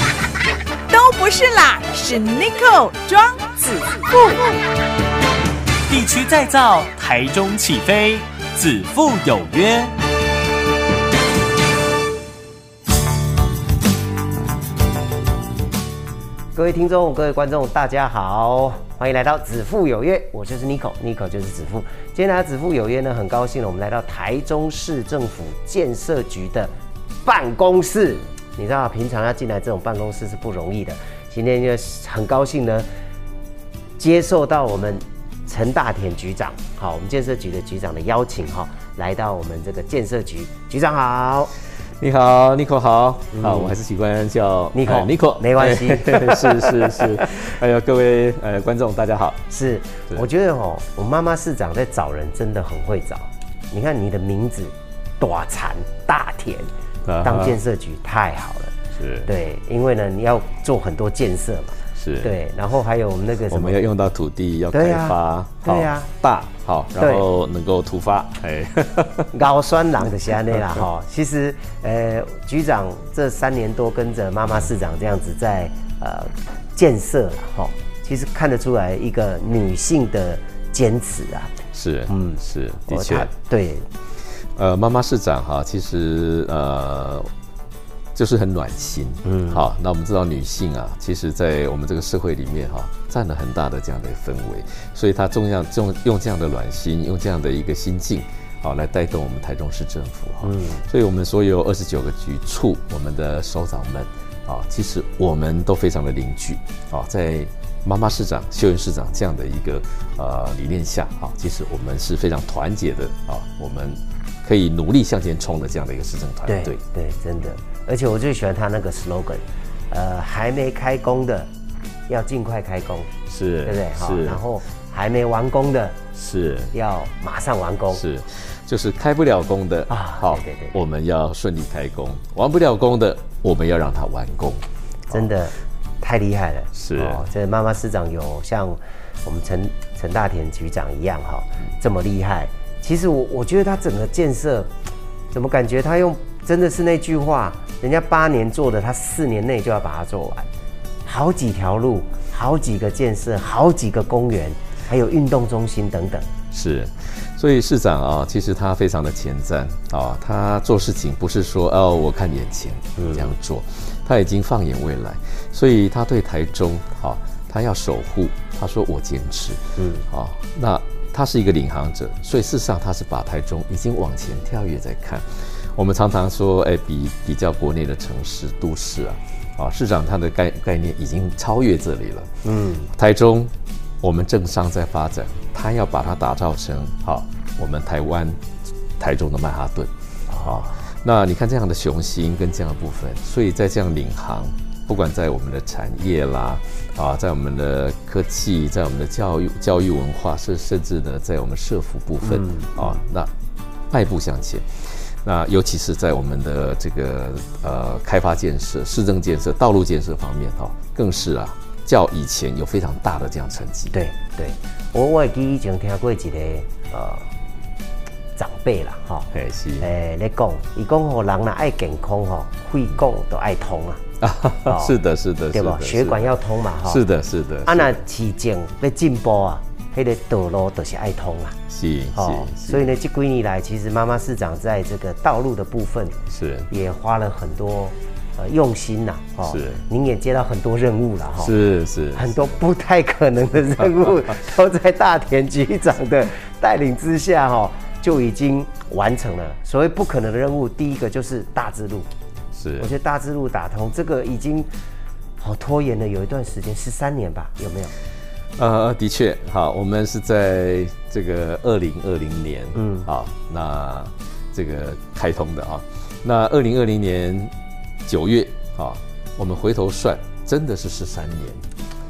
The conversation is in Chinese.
都不是啦，是 n i c o 庄子富。地区再造，台中起飞，子父有约。各位听众、各位观众，大家好，欢迎来到子父有约，我就是 Nico，Nico 就是子父。今天来到子父有约呢，很高兴了，我们来到台中市政府建设局的办公室。你知道，平常要进来这种办公室是不容易的。今天就很高兴呢，接受到我们陈大田局长，好，我们建设局的局长的邀请哈，来到我们这个建设局，局长好。你好，Nico 好，啊，我还是习惯叫 Nico，呃 Nico，没关系 是是是，哎呦，各位呃观众大家好，是，对我觉得哦，我妈妈市长在找人真的很会找。你看你的名字，短蝉大田啊哈，当建设局太好了。是对，因为呢，你要做很多建设嘛。是，，对，然后还有我们那个我什么们要，用到土地，要对开啊发，对啊大好，对然后能够突发，哎， 高酸狼的虾内啦哈。其实，呃，局长这三年多跟着妈妈市长这样子在呃建设了哈，其实看得出来一个女性的坚持啊。是，嗯嗯是，的我确她，对，呃，妈妈市长哈，其实呃。就是很暖心，嗯，好，那我们知道女性啊，其实，在我们这个社会里面哈、占了很大的这样的氛围，所以她重要重用这样的暖心，用这样的一个心境，好、来带动我们台中市政府哈、嗯，所以我们所有二十九个局处，我们的首长们啊、其实我们都非常的凝聚啊、在妈妈市长、秀云市长这样的一个呃理念下啊、其实我们是非常团结的啊、我们可以努力向前冲的这样的一个市政团对队。对，真的。而且我最喜欢他那个 slogan，呃，还没开工的要尽快开工，是，对不对？好是，然后还没完工的是要马上完工。是，就是开不了工的啊好，对对对我们要顺利开工；完不了工的，我们要让它完工。真的太厉害了。哦是这妈妈市长有像我们陈陈大田局长一样哈、这么厉害。其实我我觉得他整个建设，怎么感觉他用真的是那句话，人家八年做的，他四年内就要把它做完，好几条路，好几个建设，好几个公园，还有运动中心等等。是，所以市长啊，其实他非常的前瞻啊，他做事情不是说哦，我看眼前这样做，他已经放眼未来，所以他对台中啊，他要守护，他说我坚持，嗯，啊，那他是一个领航者，所以事实上他是把台中已经往前跳跃在看。我们常常说，哎，比比较国内的城市都市啊，啊，市长他的概概念已经超越这里了，嗯，台中我们政商在发展，它要把它打造成好我们台湾台中的曼哈顿，好、那你看这样的雄心跟这样的部分，所以在这样领航，不管在我们的产业啦，啊，在我们的科技，在我们的教育、教育文化，甚甚至呢，在我们社服部分、嗯啊，那迈步向前。那尤其是在我们的这个呃开发建设、市政建设、道路建设方面哈、更是啊较以前有非常大的这样成绩。对对，我我会记以前听过一个呃长辈啦哈。哎，是诶、咧讲，伊讲吼人若爱健康吼，血管都爱通啊，哦 是的，是的，对啊是不的？血管要通嘛吼。是。的，是的，啊，是若的市政要进步啊，迄、个道路都是爱通啊。是是，所以呢，这几年来，其实妈妈市长在这个道路的部分是也花了很多呃用心呐、哦是您也接到很多任务了哈。哦是是很多不太可能的任务，都在大田局长的带领之下、哦，就已经完成了。所谓不可能的任务，第一个就是大智路，是我觉得大智路打通这个已经好拖延了有一段时间，十三年吧，有没有？呃，的确，好，我们是在这个二零二零年，嗯，好，那这个开通的啊，那二零二零年九月啊，我们回头算，真的是十三年，